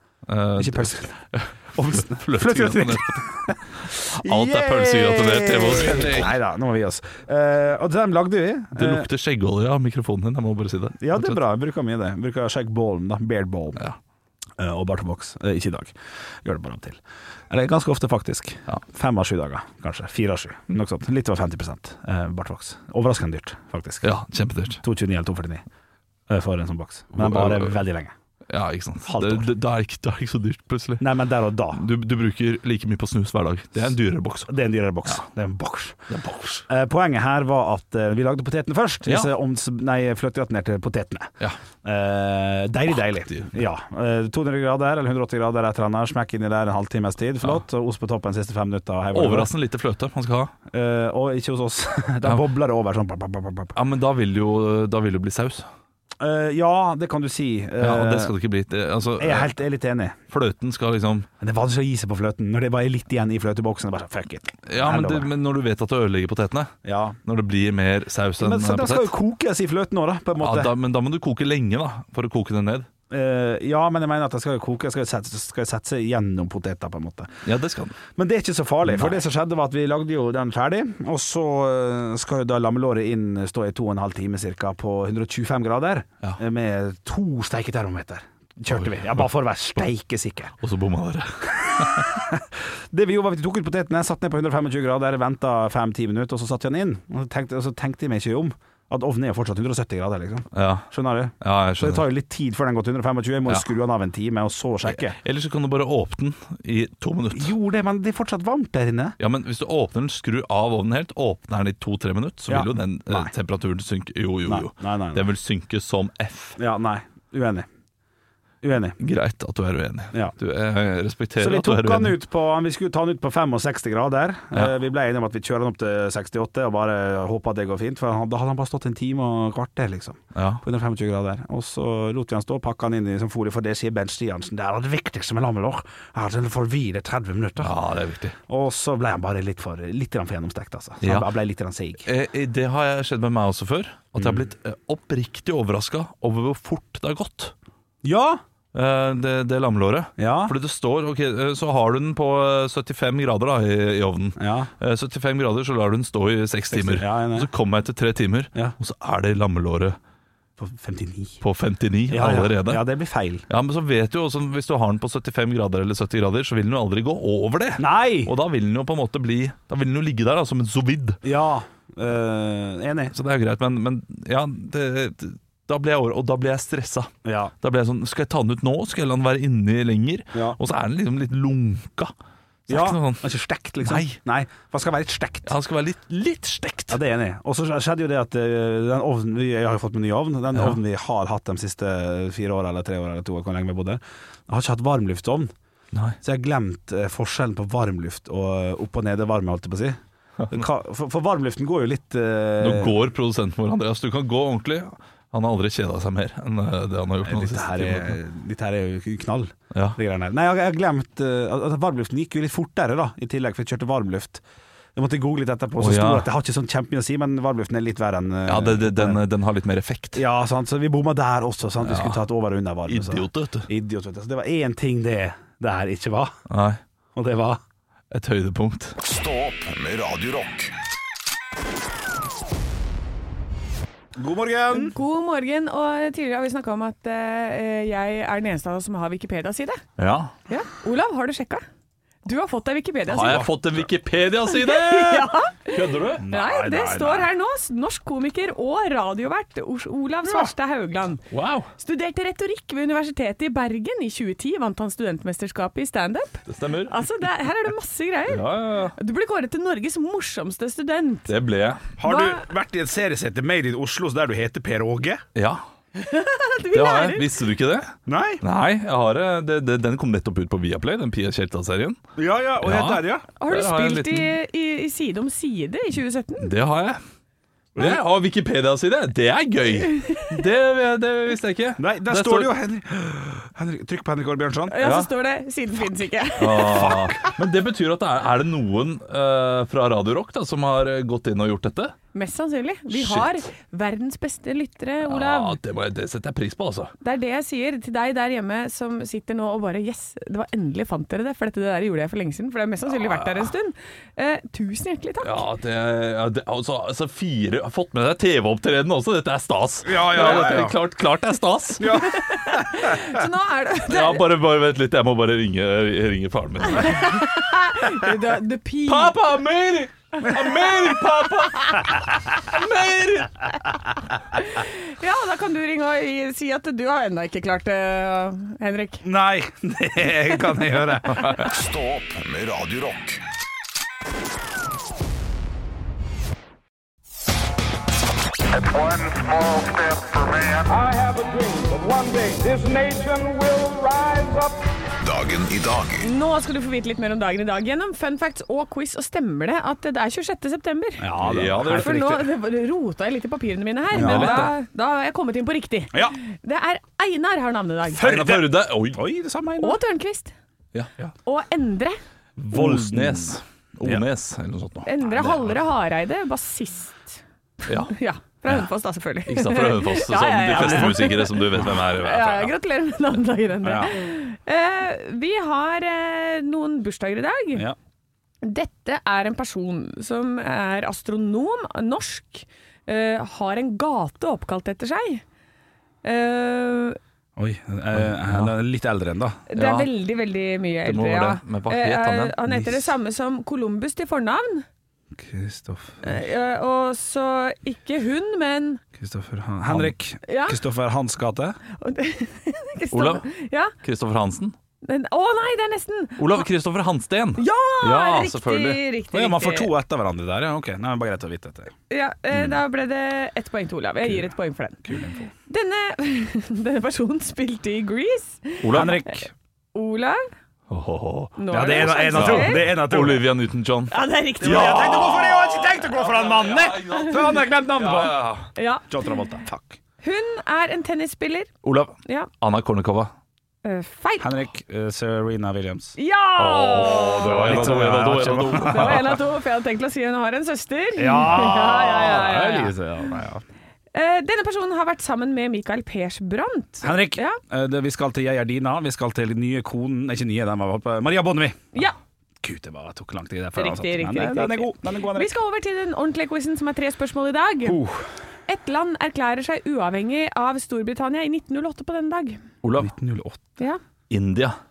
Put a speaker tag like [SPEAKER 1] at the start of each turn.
[SPEAKER 1] Eh,
[SPEAKER 2] Ikke pølse... Ovsen.
[SPEAKER 1] Fløtegratinert. Alt er pølsegratinert hjemme hos Henrik.
[SPEAKER 2] Nei da, nå må vi gi oss. Eh, og dem lagde vi.
[SPEAKER 1] Det
[SPEAKER 2] Eh,
[SPEAKER 1] lukter skjeggolje av mikrofonen din, jeg må bare si det.
[SPEAKER 2] Ja, det er bra. Jeg bruker mye det. Jeg bruker Shag Balm, da. Beard Balm.
[SPEAKER 1] Ja.
[SPEAKER 2] Eh, Og barteboks. Eh, Ikke i dag. Gjør det bare om til. Eller ganske ofte, faktisk.
[SPEAKER 1] Ja.
[SPEAKER 2] Fem av sju dager, kanskje. Fire av sju. Noe sånt. Litt over 50 eh, barteboks. Overraskende dyrt, faktisk.
[SPEAKER 1] Ja, kjempedyrt.
[SPEAKER 2] 229 eller 249 eh, for en sånn boks. Men den
[SPEAKER 1] Hvor-
[SPEAKER 2] varer veldig lenge.
[SPEAKER 1] Ja, ikke sant.
[SPEAKER 2] Halvt
[SPEAKER 1] Det,
[SPEAKER 2] år.
[SPEAKER 1] det, det, er ikke, det er ikke så dyrt, plutselig.
[SPEAKER 2] Nei, men der og da.
[SPEAKER 1] Du, du bruker like mye på snus hver dag. Det er en dyrere boks.
[SPEAKER 2] Det er en dyrere boks. Det er en boks.
[SPEAKER 1] Det er boks.
[SPEAKER 2] Eh, poenget her var at eh, vi lagde potetene først.
[SPEAKER 1] Ja.
[SPEAKER 2] Disse ovns... Nei, fløtegratinerte potetene.
[SPEAKER 1] Ja.
[SPEAKER 2] Eh, deilig, deilig.
[SPEAKER 1] Aktiv.
[SPEAKER 2] Ja. Eh, 200 grader eller 180 grader etter han Smekk inni der en halvtimes tid. Flott. Og ost på toppen siste fem minutter. hei, hvor det var.
[SPEAKER 1] Overraskende lite fløte man skal ha.
[SPEAKER 2] Eh, og ikke hos oss. Da
[SPEAKER 1] Ja.
[SPEAKER 2] bobler det over sånn. pap, pap, pap, pap.
[SPEAKER 1] Ja, men da vil det jo, da vil det bli saus.
[SPEAKER 2] Eh, ja, det kan du si. Eh,
[SPEAKER 1] Ja, og det skal det ikke bli. Det, altså,
[SPEAKER 2] jeg er helt jeg er litt enig.
[SPEAKER 1] fløten skal liksom
[SPEAKER 2] Men det er vanskelig å gi seg på fløten. Når det bare er litt igjen i fløteboksen. Det er bare sånn, fuck it.
[SPEAKER 1] Ja, men, det,
[SPEAKER 2] Helvete.
[SPEAKER 1] men når du vet at du ødelegger potetene,
[SPEAKER 2] ja.
[SPEAKER 1] når det blir mer saus enn
[SPEAKER 2] Men så den skal jo
[SPEAKER 1] potet
[SPEAKER 2] kokes i fløten òg, da, på en
[SPEAKER 1] eh, ja,
[SPEAKER 2] måte.
[SPEAKER 1] da, Men da må du koke lenge, da, for å koke det ned.
[SPEAKER 2] Eh, ja, men jeg mener at den skal jo koke, skal jo sette, skal jo sette seg gjennom poteter, på en måte.
[SPEAKER 1] Ja, det skal den.
[SPEAKER 2] Men det er ikke så farlig, for det som skjedde var at vi lagde jo den ferdig, og så eh, skal jo da lammelåret inn stå i to og en halv time cirka på 125 grader,
[SPEAKER 1] Ja.
[SPEAKER 2] eh, med to steiketermometer. Kjørte vi, ja, bare for å være steikesikker.
[SPEAKER 1] Og så bomma dere.
[SPEAKER 2] Det vi gjorde var at vi tok ut potetene, satt ned på 125 grader, ventet 5-10 minutter, og så satt vi den inn. Og så tenkte, og så tenkte jeg meg ikke om at ovnen er jo fortsatt 170 grader, liksom.
[SPEAKER 1] Ja,
[SPEAKER 2] Skjønner du?
[SPEAKER 1] ja jeg
[SPEAKER 2] Så det
[SPEAKER 1] skjønner.
[SPEAKER 2] tar jo litt tid før den går til 125, jeg må
[SPEAKER 1] Ja.
[SPEAKER 2] skru den av en time, og så sjekke.
[SPEAKER 1] Eller så kan du bare åpne den i to minutter.
[SPEAKER 2] Jo, det, men det er fortsatt varmt der inne.
[SPEAKER 1] Ja, men hvis du åpner den, skrur av ovnen helt, åpner den i to-tre minutter, så
[SPEAKER 2] Ja.
[SPEAKER 1] vil jo den eh,
[SPEAKER 2] Nei.
[SPEAKER 1] temperaturen synke. Jo, jo, jo.
[SPEAKER 2] Nei, nei, nei, nei.
[SPEAKER 1] Den vil synke som F.
[SPEAKER 2] Ja, nei. Uenig. Uenig.
[SPEAKER 1] Greit at du er uenig.
[SPEAKER 2] Ja.
[SPEAKER 1] Du, jeg respekterer
[SPEAKER 2] Så vi
[SPEAKER 1] at du
[SPEAKER 2] tok
[SPEAKER 1] er
[SPEAKER 2] han
[SPEAKER 1] uenig.
[SPEAKER 2] ut på Vi skulle ta han ut på 65 grader.
[SPEAKER 1] Ja.
[SPEAKER 2] Eh, Vi ble enige om at vi kjører han opp til 68 og bare håper at det går fint. For han, da hadde han bare stått en time og et kvarter, liksom.
[SPEAKER 1] Ja.
[SPEAKER 2] På 125 grader. Og så lot vi han stå, pakka han inn i som folie, for det sier Bent Stiansen. Det er det viktigste med lammelår. Er at den får hvile 30 minutter.
[SPEAKER 1] ja, det er viktig.
[SPEAKER 2] Og så ble han bare litt for Litt grann for gjennomstekt, altså. Så
[SPEAKER 1] Ja.
[SPEAKER 2] Han ble litt grann seig.
[SPEAKER 1] Eh, Det har jeg skjedd med meg også før. At jeg
[SPEAKER 2] Mm.
[SPEAKER 1] har blitt eh, oppriktig overraska over hvor fort det har gått,
[SPEAKER 2] Ja!
[SPEAKER 1] eh, det, det lammelåret.
[SPEAKER 2] Ja.
[SPEAKER 1] Fordi det står Ok, eh, så har du den på eh, 75 grader da i, i ovnen.
[SPEAKER 2] Ja.
[SPEAKER 1] Eh, 75 grader, så lar du den stå i seks timer.
[SPEAKER 2] Ja, jeg er enig.
[SPEAKER 1] Og så kommer jeg etter tre timer,
[SPEAKER 2] Ja.
[SPEAKER 1] og så er det lammelåret
[SPEAKER 2] På 59.
[SPEAKER 1] på 59 allerede.
[SPEAKER 2] Ja, det blir feil.
[SPEAKER 1] Ja, men så vet du jo også Hvis du har den på 75 grader eller 70 grader, så vil den jo aldri gå over det.
[SPEAKER 2] Nei!
[SPEAKER 1] Og da vil den jo på en måte bli Da vil den jo ligge der da, som en sovid.
[SPEAKER 2] Ja. eh, enig.
[SPEAKER 1] Så det er jo greit, men, men ja det, det- da ble jeg over, Og da ble jeg stressa.
[SPEAKER 2] Ja.
[SPEAKER 1] Da ble jeg sånn Skal jeg ta den ut nå? Skal jeg la den være inni lenger?
[SPEAKER 2] Ja.
[SPEAKER 1] Og så er den liksom litt lunka. Så det er
[SPEAKER 2] Ja,
[SPEAKER 1] ikke noe sånn
[SPEAKER 2] det er ikke stekt, liksom.
[SPEAKER 1] Nei.
[SPEAKER 2] For det skal være litt stekt.
[SPEAKER 1] ja, Han skal være litt, litt stekt.
[SPEAKER 2] Ja, det er jeg enig. i. Og så skjedde jo det at eh, den ovnen vi, Jeg har jo fått meg ny ovn. Den
[SPEAKER 1] Ja.
[SPEAKER 2] ovnen vi har hatt de siste fire åra eller tre åra eller to, hvor lenge vi bodde her, jeg har ikke hatt varmluftsovn.
[SPEAKER 1] Nei.
[SPEAKER 2] Så jeg har glemt eh, forskjellen på varmluft og eh, opp- og nede-varme, holdt jeg på å si. Hva, for, for varmluften går jo litt eh,
[SPEAKER 1] Nå går produsenten vår, Andreas. Du kan gå ordentlig. Han har aldri kjeda seg mer enn eh, det han har gjort nå de
[SPEAKER 2] Dette
[SPEAKER 1] siste
[SPEAKER 2] her,
[SPEAKER 1] ti
[SPEAKER 2] er,
[SPEAKER 1] minuttene.
[SPEAKER 2] dette her er jo knall.
[SPEAKER 1] Ja.
[SPEAKER 2] de greiene her. Nei, jeg jeg har glemt eh, at at varmluften gikk jo litt fortere, da, i tillegg, for jeg kjørte varmluft Jeg måtte google litt etterpå,
[SPEAKER 1] Å,
[SPEAKER 2] så sto
[SPEAKER 1] ja.
[SPEAKER 2] det at det har ikke sånn kjempemye å si, men varbluften er litt verre enn eh,
[SPEAKER 1] Ja, det, det, den, den har litt mer effekt.
[SPEAKER 2] ja, sant, så vi bomma der også, sant. Vi skulle
[SPEAKER 1] Ja.
[SPEAKER 2] tatt over og under varme. så-
[SPEAKER 1] Idiot, vet du.
[SPEAKER 2] Idiot, vet du. Så det var én ting det der ikke var,
[SPEAKER 1] Nei.
[SPEAKER 2] og det var
[SPEAKER 1] Et høydepunkt.
[SPEAKER 3] Stå opp med Radio Rock.
[SPEAKER 2] God morgen!
[SPEAKER 4] God morgen. Og tidligere har vi snakka om at eh, jeg er den eneste av oss som har Wikipedia-side.
[SPEAKER 1] Ja.
[SPEAKER 4] Ja. Olav, har du sjekka? Du har fått deg Wikipedia-side.
[SPEAKER 1] Har jeg fått en Wikipedia-side?!
[SPEAKER 4] Ja.
[SPEAKER 1] Kødder du?
[SPEAKER 4] Nei, det står her nå. Norsk komiker og radiovert Os- Olav Svarstad Haugland.
[SPEAKER 1] Wow.
[SPEAKER 4] Studerte retorikk ved Universitetet i Bergen. I 2010 vant han studentmesterskapet i standup.
[SPEAKER 1] Det stemmer.
[SPEAKER 4] Altså, det, er- her er det masse greier.
[SPEAKER 1] Ja, ja, ja.
[SPEAKER 4] Du ble kåret til Norges morsomste student.
[SPEAKER 1] Det ble jeg.
[SPEAKER 2] Har
[SPEAKER 4] Hva-
[SPEAKER 2] du vært i et seriesete Made in Oslo der du heter Per Åge?
[SPEAKER 1] Ja,
[SPEAKER 4] Vi
[SPEAKER 1] det har jeg.
[SPEAKER 4] lærer.
[SPEAKER 1] Visste du ikke det?
[SPEAKER 2] Nei?
[SPEAKER 1] Nei, jeg har det. det, det den kom nettopp ut på Viaplay, den Pia Kjelta-serien.
[SPEAKER 2] Ja ja, og
[SPEAKER 1] Ja.
[SPEAKER 2] helt der, ja.
[SPEAKER 4] Har du
[SPEAKER 1] Der har jeg en
[SPEAKER 4] spilt i, i, i Side om side i 2017?
[SPEAKER 1] Det har jeg. Det har Wikipedia-side. Det er gøy. Det, det visste jeg ikke.
[SPEAKER 2] Nei, der, står, det jo Henrik, Henrik Trykk på Henrik Aare Bjørnson.
[SPEAKER 4] Ja,
[SPEAKER 1] Ja.
[SPEAKER 4] så står det 'Siden finnes ikke'.
[SPEAKER 1] Ah, men det betyr at det er, er det noen eh, fra Radio Rock da, som har eh, gått inn og gjort dette?
[SPEAKER 4] Mest sannsynlig. Vi
[SPEAKER 1] Shit.
[SPEAKER 4] har verdens beste lyttere, Olav.
[SPEAKER 1] Ja, Ah, det, må jeg, det setter jeg pris på, altså.
[SPEAKER 4] Det er det jeg sier til deg der hjemme som sitter nå og bare Yes, det var endelig fant dere det, for dette det der gjorde jeg for lenge siden. For det har mest sannsynlig vært der en stund. Eh, tusen hjertelig takk.
[SPEAKER 1] Ja, det, ja, det altså, altså fire Har fått med deg TV-opptreden også. Dette er stas.
[SPEAKER 2] Ja, ja, ja,
[SPEAKER 1] dette-
[SPEAKER 2] ja.
[SPEAKER 1] Klart, klart det er stas.
[SPEAKER 2] Ja.
[SPEAKER 4] Så nå er det, det
[SPEAKER 1] Ja, bare, bare vent litt. Jeg må bare ringe, ringe faren min.
[SPEAKER 4] er the, the P.
[SPEAKER 1] Pappa, I made it! I made it, pappa! I made it!
[SPEAKER 4] Ja, da kan du ringe og i- si at du har ennå ikke klart det, Henrik.
[SPEAKER 2] Nei, det kan jeg gjøre.
[SPEAKER 3] Stå opp med Radio Rock.
[SPEAKER 5] One small step for man. I have a dream that one day this nation will rise up.
[SPEAKER 3] Dagen i dag.
[SPEAKER 4] Nå skal du få vite litt mer om dagen i dag gjennom fun facts og quiz. Og stemmer det at det er 26. september?
[SPEAKER 2] Ja, det,
[SPEAKER 1] Ja, det er
[SPEAKER 4] For nå det var- rota jeg litt i papirene mine her,
[SPEAKER 2] Ja,
[SPEAKER 4] men
[SPEAKER 2] jeg vet
[SPEAKER 4] da, da har jeg kommet inn på riktig.
[SPEAKER 2] Ja.
[SPEAKER 4] Det er Einar har navnedag.
[SPEAKER 1] Einar Førde. Oi.
[SPEAKER 2] Oi, det samme
[SPEAKER 4] Og Tørnquist.
[SPEAKER 1] Ja.
[SPEAKER 4] Og Endre.
[SPEAKER 1] Voldsnes. Ones, eller noe sånt. nå.
[SPEAKER 4] Endre Hallere Hareide, bassist.
[SPEAKER 1] Ja.
[SPEAKER 4] Ja, fra Hønefoss da, selvfølgelig.
[SPEAKER 1] Ikke sant, fra Hønefoss,
[SPEAKER 4] Ja,
[SPEAKER 1] som
[SPEAKER 4] ja,
[SPEAKER 1] sånn, de
[SPEAKER 4] ja.
[SPEAKER 1] fleste musikere som du vet hvem er.
[SPEAKER 4] Ja, ja, gratulerer med navnedagen, Endre.
[SPEAKER 2] Ja.
[SPEAKER 4] Eh, vi har eh, noen bursdager i dag.
[SPEAKER 2] Ja.
[SPEAKER 4] Dette er en person som er astronom, norsk, eh, har en gate oppkalt etter seg. Eh,
[SPEAKER 2] Oi, eh, han er litt eldre enn da.
[SPEAKER 4] det
[SPEAKER 1] Ja.
[SPEAKER 4] er veldig, veldig mye
[SPEAKER 1] Det må
[SPEAKER 4] eldre,
[SPEAKER 1] være
[SPEAKER 4] ja.
[SPEAKER 1] det, men hva het han
[SPEAKER 4] Eh,
[SPEAKER 1] igjen?
[SPEAKER 4] han heter det
[SPEAKER 1] Nis-
[SPEAKER 4] samme som Columbus til fornavn.
[SPEAKER 2] Kristoffer,
[SPEAKER 4] Eh, og så ikke hun, men
[SPEAKER 2] Kristoffer Han- Henrik.
[SPEAKER 4] Ja.
[SPEAKER 2] Kristoffer Hans gate.
[SPEAKER 1] Olav?
[SPEAKER 4] Ja.
[SPEAKER 1] Kristoffer Hansen.
[SPEAKER 4] Men, å nei, det er nesten!
[SPEAKER 1] Olav Kristoffer Hansten.
[SPEAKER 4] Ja!
[SPEAKER 1] Ja,
[SPEAKER 4] riktig,
[SPEAKER 1] selvfølgelig.
[SPEAKER 4] riktig.
[SPEAKER 2] Å ja, man får
[SPEAKER 4] riktig.
[SPEAKER 2] to etter hverandre der, ja. Ok, Nei, men bare greit å vite dette.
[SPEAKER 4] Ja, eh, Da ble det ett poeng til Olav. Jeg gir et poeng for den.
[SPEAKER 2] Kul info.
[SPEAKER 4] Denne, denne personen spilte i Grease.
[SPEAKER 1] Olav.
[SPEAKER 2] Henrik.
[SPEAKER 4] Olav
[SPEAKER 1] Ho, ho, ho.
[SPEAKER 4] nå
[SPEAKER 2] Ja, det er en av- en av to.
[SPEAKER 4] sjansen til.
[SPEAKER 2] Det er en av to.
[SPEAKER 1] Olivia Newton-John.
[SPEAKER 4] Ja, det er riktig.
[SPEAKER 2] Jeg tenkte hvorfor det? Jeg har ikke tenkt å gå for han mannen, jeg! For han har jeg glemt navnet på.
[SPEAKER 4] Ja.
[SPEAKER 2] John Travolta. Takk.
[SPEAKER 4] Hun er en tennisspiller.
[SPEAKER 1] Olav.
[SPEAKER 4] Ja.
[SPEAKER 1] Anna Kornikova.
[SPEAKER 4] Eh, feil.
[SPEAKER 2] Henrik eh, Serena Williams.
[SPEAKER 4] Ja!
[SPEAKER 1] det var
[SPEAKER 2] litt sånn-
[SPEAKER 4] Det var en av to, for jeg hadde tenkt å si hun har en søster. ja, ja,
[SPEAKER 2] Ah,
[SPEAKER 4] ja, ja, ja. Eh, denne personen har vært sammen med Michael Persbrandt.
[SPEAKER 2] Henrik,
[SPEAKER 4] Ja.
[SPEAKER 2] eh, det, vi skal til Jeg er dina. Vi skal til nye konen Nei, Ikke nye, den var på Maria Bonnevie.
[SPEAKER 4] Ja,
[SPEAKER 2] Gud, det bare tok lang tid. der før
[SPEAKER 4] Riktig,
[SPEAKER 2] han satt.
[SPEAKER 4] riktig,
[SPEAKER 2] Men, eh,
[SPEAKER 4] riktig,
[SPEAKER 2] Den er
[SPEAKER 4] riktig.
[SPEAKER 2] god. Den er god
[SPEAKER 4] Vi
[SPEAKER 2] Henrik.
[SPEAKER 4] skal over til den ordentlige quizen som er tre spørsmål i dag.
[SPEAKER 2] Uh.
[SPEAKER 4] Et land erklærer seg uavhengig av Storbritannia i 1908 på denne dag.
[SPEAKER 1] Olav.
[SPEAKER 2] 1908.
[SPEAKER 4] Ja.
[SPEAKER 1] India.